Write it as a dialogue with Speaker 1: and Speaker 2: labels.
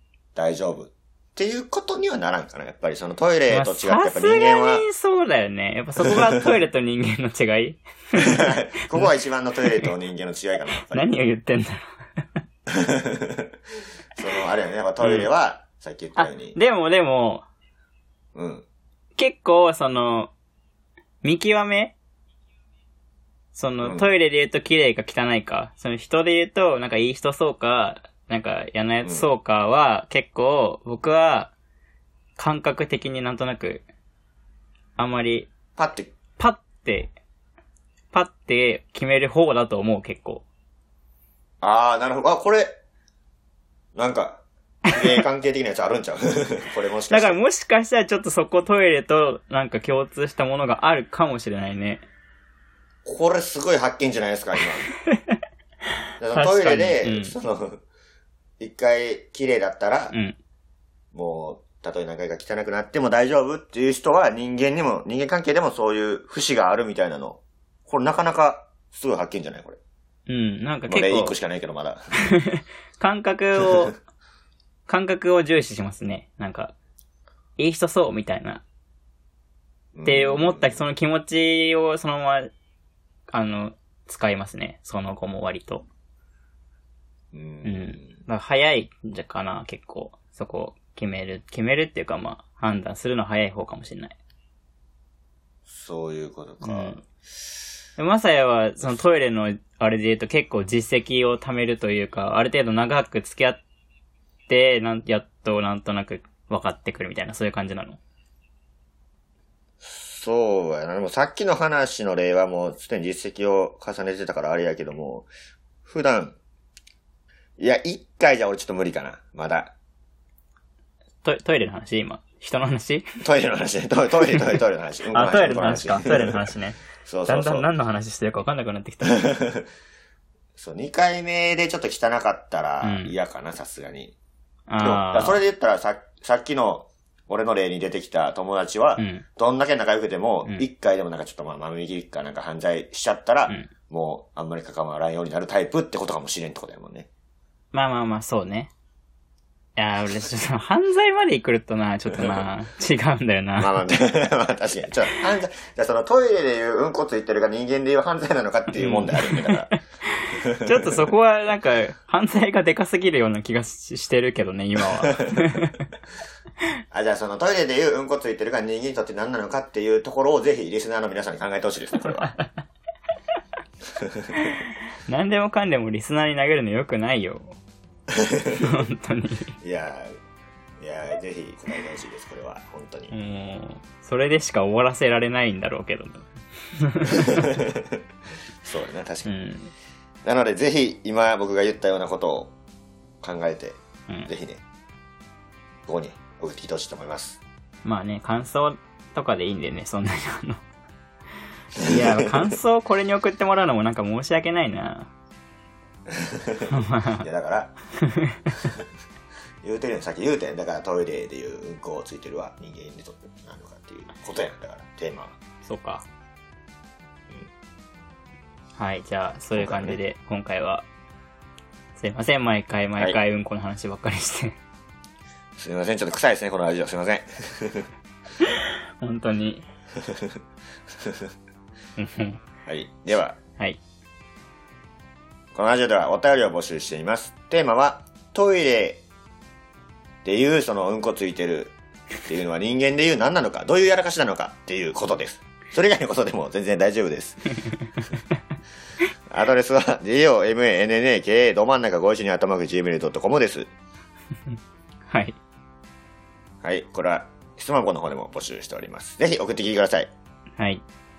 Speaker 1: 大丈夫。っていうことにはならんかな。やっぱりそのトイレ
Speaker 2: まあ
Speaker 1: と違
Speaker 2: さ
Speaker 1: って、
Speaker 2: す
Speaker 1: や
Speaker 2: が
Speaker 1: っぱ人間は、
Speaker 2: にそうだよね。やっぱそこがトイレと人間の違い
Speaker 1: ここは一番のトイレと人間の違いかな、やっぱり。
Speaker 2: 何を言ってんだろう。
Speaker 1: その、あれやね、やっぱトイレは、さっき言った
Speaker 2: あ
Speaker 1: よう、に、
Speaker 2: でもでも、
Speaker 1: うん。
Speaker 2: 結構その、見極めそうの、
Speaker 1: ん
Speaker 2: トイレで言うと綺麗か汚いか、その人で言うと、なんかいい人そうか、なんか嫌なやつそうかは、結構僕は、感覚的になんとなく、あんまり、
Speaker 1: パッて、
Speaker 2: パッて、パッて決める方だと思う、結構。
Speaker 1: あー、なるほど。あ、これ、なんか、ええ関係的なやつあるんちゃう これもしか
Speaker 2: だ
Speaker 1: し
Speaker 2: から
Speaker 1: て。
Speaker 2: もしかしたらちょっとそこトイレとなんか共通したものがあるかもしれないね。
Speaker 1: これすごい発見じゃないですか、 今。だから
Speaker 2: 確かに
Speaker 1: トイレで、
Speaker 2: うん
Speaker 1: その、一回綺麗だったら、
Speaker 2: うん。
Speaker 1: もう、たとえ何回か汚くなっても大丈夫っていう人は人間にも、人間関係でもそういう節があるみたいなの。これなかなか、すごい発見じゃないこれ。
Speaker 2: うん。なんか
Speaker 1: まあ、
Speaker 2: 結
Speaker 1: 例一個
Speaker 2: 構
Speaker 1: しかないけど、まだ。
Speaker 2: 感覚を、 感覚を重視しますね。なんか、いい人そうみたいな。って思ったその気持ちをそのまま、あの、使いますね。その子も割と。
Speaker 1: うん。
Speaker 2: うだから早いんじゃかな、結構。そこを決める。決めるっていうかまあ、判断するの早い方かもしれない。
Speaker 1: そういうことか。
Speaker 2: うんまさやは、そのトイレの、あれで言うと結構実績を貯めるというか、ある程度長く付き合って、なんやっとなんとなく分かってくるみたいな、そういう感じなの。
Speaker 1: そうやな。でもさっきの話の例はもうすでに実績を重ねてたからあれやけども、普段、いや、一回じゃ俺ちょっと無理かな。まだ。
Speaker 2: トイトイレの話今。人の話
Speaker 1: トイレの話ね。トイトイレ、トイレ、トイレの話。うん こ
Speaker 2: あ、トイレの話
Speaker 1: う
Speaker 2: か。
Speaker 1: んこ
Speaker 2: トイレの話ね。
Speaker 1: そ
Speaker 2: だ
Speaker 1: うそ
Speaker 2: ん
Speaker 1: う
Speaker 2: だ
Speaker 1: そ
Speaker 2: ん
Speaker 1: う。
Speaker 2: 何の話してるか分かんなくなってき た。
Speaker 1: そう、二回目でちょっと汚かったら
Speaker 2: うん
Speaker 1: 嫌かな、さすがに。でもだか
Speaker 2: あ
Speaker 1: らそれ
Speaker 2: あ。
Speaker 1: で言ったらさ、さっきの俺の例に出てきた友達は
Speaker 2: う、ん。
Speaker 1: どんだけ仲良くても
Speaker 2: うん、
Speaker 1: 一回でもなんかちょっとまあ、豆引きかなんか犯罪しちゃったら
Speaker 2: うん、
Speaker 1: もうあんまり関わらんようになるタイプってことかもしれんってことやもんね。
Speaker 2: まあまあまあ、そうね。いやー、俺、ちょっと、犯罪まで来るとな、ちょっと な、違うんだよ
Speaker 1: ま
Speaker 2: な。
Speaker 1: あまあ、 まあ確かに。ちょっと犯罪、じゃあそのトイレでいううんこついてるが人間でいう犯罪なのかっていう問題あるんだから。
Speaker 2: ちょっとそこは、なんか、犯罪がでかすぎるような気がししてるけどね、今は。
Speaker 1: あ、じゃあそのトイレでいううんこついてるが人間にとって何なのかっていうところをぜひリスナーの皆さんに考えてほしいですね、これ は。
Speaker 2: 何でもかんでもリスナーに投げるの良くないよ。本当に。
Speaker 1: いやー、いやーぜひ答えてほしいです、これは。本当に。
Speaker 2: もう、それでしか終わらせられないんだろうけどね。
Speaker 1: そうだね、確
Speaker 2: う
Speaker 1: かに。
Speaker 2: ん。
Speaker 1: なのでぜひ今僕が言ったようなことを考えて、
Speaker 2: うん
Speaker 1: ぜ。ひね、ここに送ってきてほしいと思い ます。
Speaker 2: まあね、感想とかでいいんでね、そんなにあの。いや、感想をこれに送ってもらうのもなんか申し訳ないな。
Speaker 1: いや、だ から、言うてるやん、さっき言うてん。だからトイレでいううんこをついてるは人間にとって何なのかっていうことやん。だから、テーマは。
Speaker 2: そうか。はい、じゃあ、そういう感じで、今回は、すいません、毎回毎
Speaker 1: は
Speaker 2: 回うんこの話ばっかりして。
Speaker 1: すみません、ちょっと臭いですね、このラジオ。すみません。
Speaker 2: 本当 に。うん
Speaker 1: はい。では、
Speaker 2: はい。
Speaker 1: このラジオではお便りを募集しています。テーマは、トイレでいう、そのうんこついてるっていうのは人間でいう何なのか、どういうやらかしなのかっていうことです。それ以外のことでも全然大丈夫です。アドレスは domanaka ど真ん中51に頭く gmail.com です。
Speaker 2: はい。
Speaker 1: はい。これは質問箱の方でも募集しております。ぜひ送ってきてください。
Speaker 2: はい。